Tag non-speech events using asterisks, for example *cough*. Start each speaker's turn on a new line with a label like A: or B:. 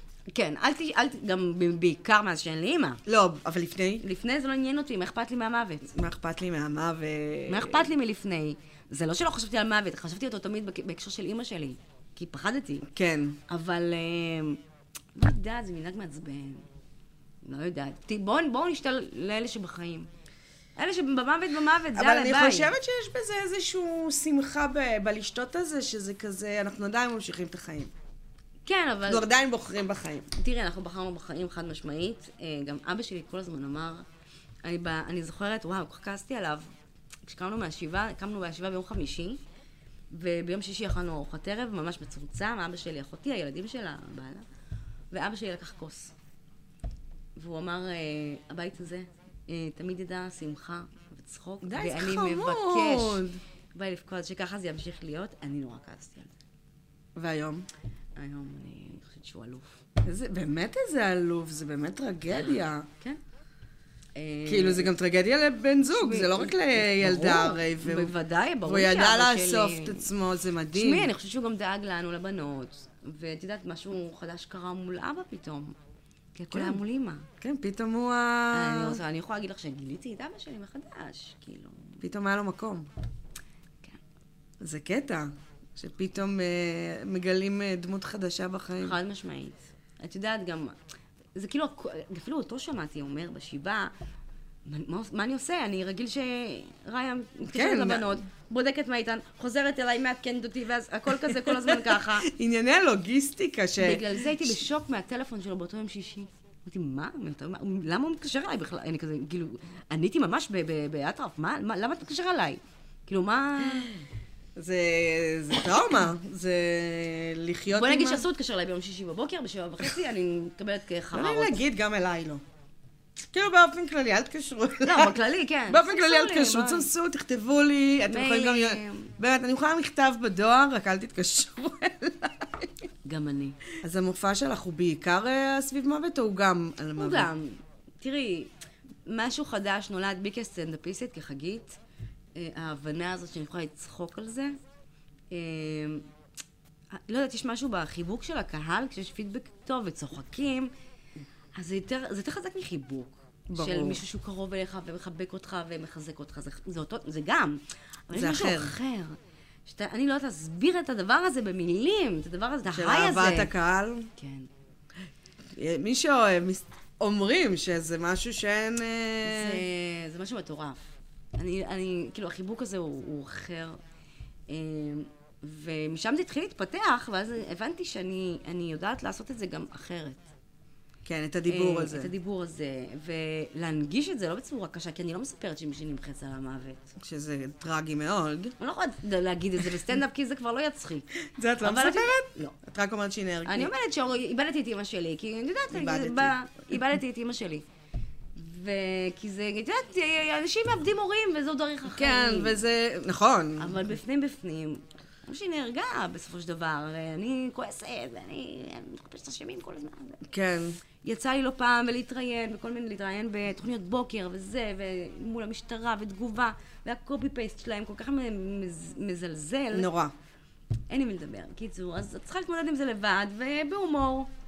A: כן, אל ת... אל ת... גם ב- בעיקר מאז שאין לי אימא.
B: לא, אבל לפני.
A: לפני זה לא עניין אותי, מה אכפת לי מהמוות?
B: מה אכפת לי מהמוות?
A: מה אכפת לי מלפני? זה לא שלא חשבתי על מוות, חשבתי אותו תמיד בק- בהקשר של אימא שלי, כי פחדתי.
B: כן.
A: אבל... אה, לא יודעת, זה מנהג מעצבן. לא יודעת. ת- בואו בוא נשתל לאלה שבחיים. אלה שבמוות במוות, זה
B: אבל
A: הלוואי.
B: אני חושבת שיש בזה איזשהו שמחה ב- בלשתות הזה, שזה כזה, אנחנו עדיין ממשיכים את החיים.
A: כן, אבל...
B: אנחנו עדיין בוחרים בחיים.
A: תראי, אנחנו בחרנו בחיים חד משמעית. אה, גם אבא שלי כל הזמן אמר, אני, ב, אני זוכרת, וואו, כל כך כעסתי עליו. כשקמנו מהשבעה, קמנו מהשבעה ביום חמישי, וביום שישי אכלנו ארוחת ערב, ממש מצומצם, אבא שלי, אחותי, הילדים שלה, בעלה, ואבא שלי לקח כוס. והוא אמר, אה, הבית הזה אה, תמיד ידע שמחה וצחוק,
B: די, זה
A: ואני
B: חמוד."
A: מבקש, בא לי לבכות שככה זה ימשיך להיות, אני נורא כעסתי על זה.
B: והיום?
A: היום אני חושבת שהוא אלוף.
B: איזה, באמת איזה עלוב, זה באמת טרגדיה.
A: כן? אה,
B: כאילו, זה גם טרגדיה לבן זוג, זה לא רק לילדה
A: ברור,
B: הרי. והוא-
A: בוודאי, ברור
B: והוא ידע
A: שאבא
B: לאסוף
A: שלי-
B: את עצמו, זה מדהים.
A: תשמעי, אני חושבת שהוא גם דאג לנו, לבנות, ואת יודעת, משהו חדש קרה מול אבא פתאום. כי הכל היה מול אימא.
B: כן, אה. פתאום הוא ה...
A: אני רוצה- אני יכולה להגיד לך שגיליתי את אבא שלי מחדש, כאילו.
B: פתאום היה לו מקום.
A: כן.
B: זה קטע, שפתאום אה, מגלים אה, דמות חדשה בחיים.
A: חד משמעית. את יודעת, גם... זה כאילו, הכ- אפילו אותו שמעתי אומר בשבעה, מה, מה- מה אני עושה? אני רגיל שרעיה מתקשרת
B: כן,
A: לבנות, בודקת מה איתן, חוזרת אליי, מעדכנת אותי, ואז הכל כזה כל הזמן ככה.
B: *laughs* ענייני הלוגיסטיקה ש...
A: בגלל זה הייתי בשוק מהטלפון שלו באותו יום שישי. אמרתי, מה? מאותו- מה- למה הוא מתקשר אליי בכלל? אני כזה, כאילו, עניתי ממש ב- ב- באטרף, מה? מה- למה אתה מתקשר אליי? כאילו, מה...
B: *gasps* זה, זה טראומה, זה לחיות
A: בוא
B: עם
A: נגיד
B: ה-
A: שאסור להתקשר אליי ביום שישי בבוקר, בשבע וחצי, אני מקבלת
B: לא נעים
A: כחררות.
B: להגיד, גם אליי לא. כאילו באופן כללי, אל תקשרו אליי.
A: לא, בכללי, כן.
B: באופן כללי אל
A: תעשו לי,
B: תקשרו,
A: מה?
B: צנסו, תכתבו לי, אתם יכולים גם...
A: מיילים.
B: באמת, אני יכולה מכתב בדואר, רק אל תתקשרו אליי.
A: גם אני.
B: אז המופע שלך הוא בעיקר אה, סביב מוות, או הוא גם על
A: הוא
B: מוות?
A: גם. תראי, משהו חדש נולד בי כסטנדאפיסטית, כחגית. אה, ההבנה הזאת שאני יכולה לצחוק על זה. אה, לא יודעת, יש משהו בחיבוק של הקהל, כשיש פידבק טוב וצוחקים, אז זה יותר, זה יותר חזק מחיבוק.
B: ברור.
A: של מישהו שהוא קרוב אליך ומחבק אותך ומחזק אותך, זה, זה אותו, זה גם. אבל
B: זה
A: יש משהו
B: אחר.
A: אחר. שאתה, אני לא יודעת להסביר את הדבר הזה במילים, את הדבר הזה, את
B: של
A: ההיי הזה.
B: אהבת הקהל?
A: כן.
B: מי שאוהב, מס- אומרים שזה משהו שאין... אה,
A: זה- זה משהו מטורף. אני, אני, כאילו, החיבוק הזה הוא, הוא אחר. אה, ומשם זה התחיל להתפתח, ואז הבנתי שאני אני יודעת לעשות את זה גם אחרת.
B: כן, את הדיבור
A: אה,
B: הזה.
A: את הדיבור הזה, ולהנגיש את זה לא בצורה קשה, כי אני לא מספרת שמישהי נמחץ על המוות.
B: שזה טרגי מאוד.
A: אני לא יכולה להגיד את זה בסטנדאפ, כי זה כבר לא יצחיק.
B: זה את לא
A: אבל את-
B: מספרת?
A: לא.
B: את רק אומרת שהיא נהרגת.
A: אני אומרת שאיבדתי את אימא שלי, כי אני יודעת,
B: איבדתי.
A: ב- איבדתי את אימא שלי. וכי זה, את יודעת, אנשים מאבדים הורים, וזו דרך החיים.
B: כן, וזה... נכון.
A: אבל בפנים בפנים, כמו שהיא נהרגה בסופו של דבר, אני כועסת, ואני אני מחפשת אשמים כל הזמן.
B: כן.
A: יצא לי לא פעם ולהתראיין, וכל מיני, להתראיין בתוכניות בוקר וזה, ומול המשטרה ותגובה, והקופי פייסט שלהם כל כך מז- מזלזל.
B: נורא.
A: אין עם מי לדבר. קיצור, אז את צריכה להתמודד עם זה לבד, ובהומור.